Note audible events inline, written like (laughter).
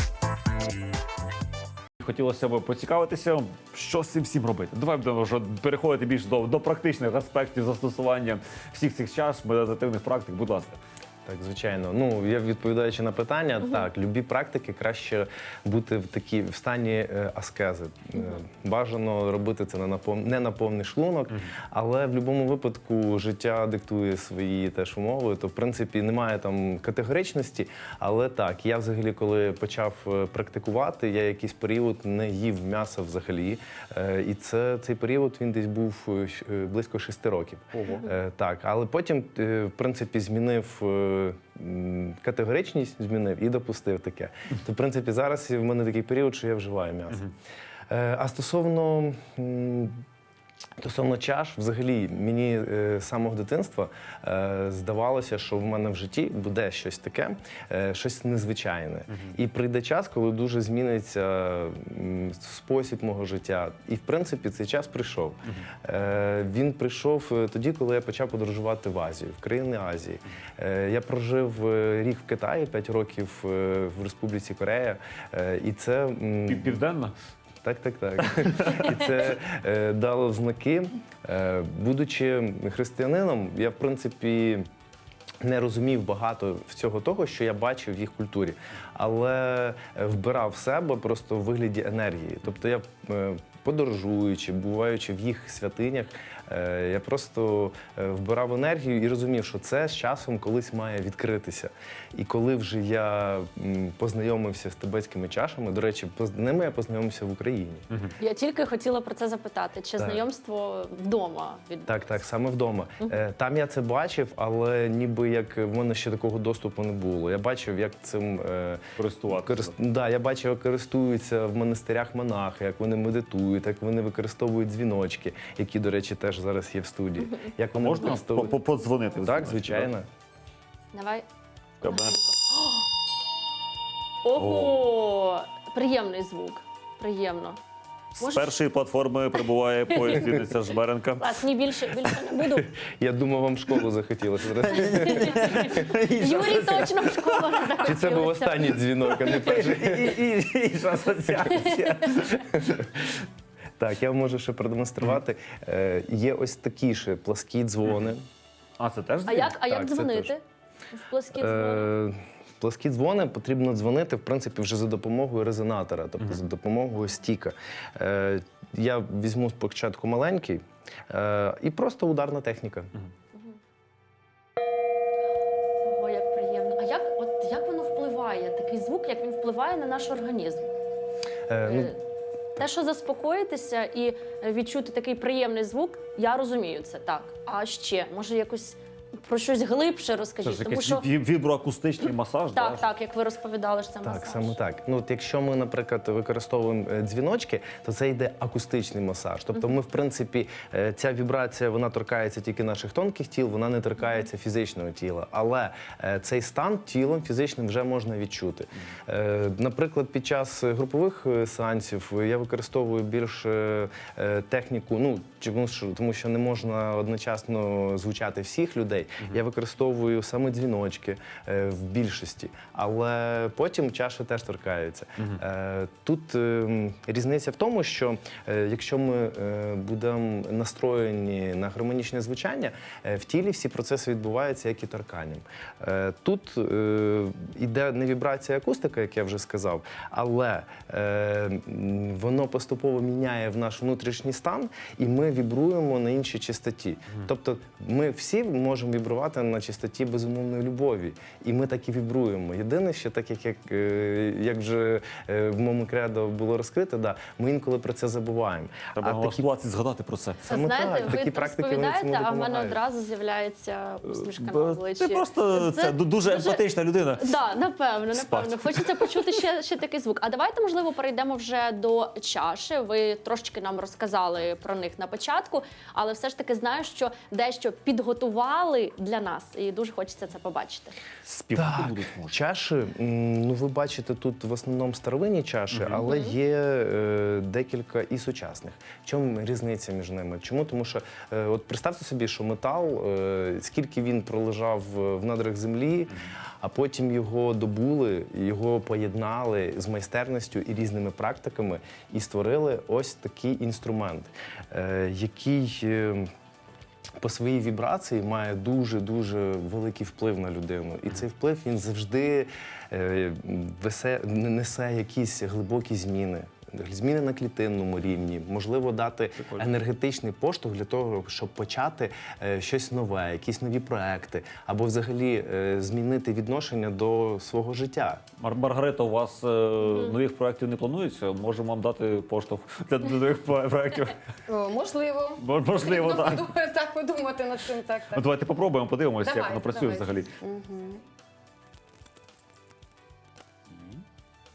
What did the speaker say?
Хотілося б поцікавитися, що з цим всім робити. Давай будемо вже переходити більш до, до практичних аспектів застосування всіх цих чаш, медитативних практик. Будь ласка. Так, звичайно. Ну я відповідаючи на питання, так любі практики краще бути в такій в стані е, аскези. Е, Бажано робити це не на пов- не на повний шлунок, але в будь-якому випадку життя диктує свої теж умови. То в принципі немає там категоричності. Але так, я взагалі, коли почав е, практикувати, я якийсь період не їв м'яса взагалі. Е, І це цей період він десь був е, щ- е, близько шести років. Ого. Е, Так, але потім, е, в принципі, змінив е, категоричність, змінив і допустив таке. То, в принципі, зараз в мене такий період, що я вживаю м'ясо. Е, А стосовно. Стосовно чаш, взагалі, мені е, з самого дитинства е, здавалося, що в мене в житті буде щось таке, е, щось незвичайне. І прийде час, коли дуже зміниться спосіб мого життя. І в принципі цей час прийшов. Е, він прийшов тоді, коли я почав подорожувати в Азію, в країни Азії. Е, я прожив рік в Китаї, 5 років в Республіці Корея. Е, і це Південна? Так, так, так. І це е, дало знаки. Е, будучи християнином, я в принципі. Не розумів багато всього того, що я бачив в їх культурі, але е, вбирав в себе просто в вигляді енергії. Тобто я е, подорожуючи, буваючи в їх святинях, е, я просто вбирав енергію і розумів, що це з часом колись має відкритися. І коли вже я познайомився з тибетськими чашами, до речі, поз- ними я познайомився в Україні. Я тільки хотіла про це запитати. Чи Так. знайомство вдома від Так, так, саме вдома. Е, Там я це бачив, але ніби як в мене ще такого доступу не було. Я бачив, як цим е, Користуватися. корис- да, я бачив, як користуються в монастирях монахи, як вони медитують, як вони використовують дзвіночки, які, до речі, теж зараз є в студії. Як вони Можна використовують. по- подзвонити? в Так, звичайно. давай. да? Ого! Приємний звук. Приємно. З першої платформи прибуває (laughs) поїзд Вінниця Жмеренка. Клас, ні, більше більше не буду. Я думав, вам школу захотілося. (laughs) Юрій точно в школу не захотілося. Чи це був останній дзвінок, а не перший? Інша асоціація. (laughs) Так, я можу ще продемонструвати. Е, Є ось такі ще пласкі дзвони. А це теж А дзвін? як, а як Так, це дзвонити? В плоскі дзвони? Е, Пласкі дзвони потрібно дзвонити в принципі вже за допомогою резонатора, тобто за допомогою стіка. Е, я візьму спочатку маленький е, і просто ударна техніка. Ого, як приємно. А як, от як воно впливає? Такий звук, як він впливає на наш організм? Е, ну, Е, Те, що заспокоїтися і е, відчути такий приємний звук, я розумію це так. А ще може якось про щось глибше Це розкажіть, ж тому якийсь що ві- віброакустичний масаж. так, да? так, як ви розповідали, що це Так, масаж. саме так. Ну, от якщо ми, наприклад, використовуємо е, дзвіночки, то це йде акустичний масаж. Тобто, ми, в принципі, е, ця вібрація вона торкається тільки наших тонких тіл, вона не торкається фізичного тіла. Але е, цей стан тілом фізичним вже можна відчути. Е, Наприклад, під час групових е, сеансів я використовую більш е, е, техніку, ну чому тому, що не можна одночасно звучати всіх людей. Я використовую саме дзвіночки е, в більшості, але потім чаші теж торкаються. Е, Тут е, різниця в тому, що е, якщо ми е, будемо настроєні на гармонічне звучання, е, в тілі всі процеси відбуваються як і торканням. Е, Тут е, іде не вібрація акустика, як я вже сказав, але е, воно поступово міняє в наш внутрішній стан, і ми вібруємо на іншій частоті. Тобто ми всі можемо вібрувати на чистоті безумовної любові. І ми так і вібруємо. Єдине, що так як, як, е, як вже е, в моєму кредо було розкрите, да, ми інколи про це забуваємо. Треба а такі ситуації згадати про це. Саме Знаєте, так, ви такі практики вони цьому а в мене одразу з'являється усмішка на Бо обличчі. Ти просто це, дуже емпатична людина. Да, напевно, Спать. напевно. Хочеться почути ще, ще такий звук. А давайте, можливо, перейдемо вже до чаші. Ви трошечки нам розказали про них на початку, але все ж таки знаю, що дещо підготували для нас, і дуже хочеться це побачити. Співати Так, будуть може. чаші, м, ну ви бачите тут в основному старовинні чаші, але є е, декілька і сучасних. В чому різниця між ними? Чому? Тому що е, от представте собі, що метал, е, скільки він пролежав в в надрах землі, а потім його добули, його поєднали з майстерністю і різними практиками, і створили ось такий інструмент, е, який. е, по своїй вібрації має дуже дуже великий вплив на людину, і цей вплив він завжди е, весе, несе якісь глибокі зміни. Зміни на клітинному рівні, можливо, дати Прикольно. енергетичний поштовх для того, щоб почати е, щось нове, якісь нові проекти, або взагалі е, змінити відношення до свого життя. Мар- Маргарита, у вас е, нових проєктів не планується? Можемо вам дати поштовх (laughs) для нових про- проєктів. Можливо. Можливо, так. подумати- так подумати над цим. Так, Ну, давайте попробуємо, подивимося, як воно працює взагалі.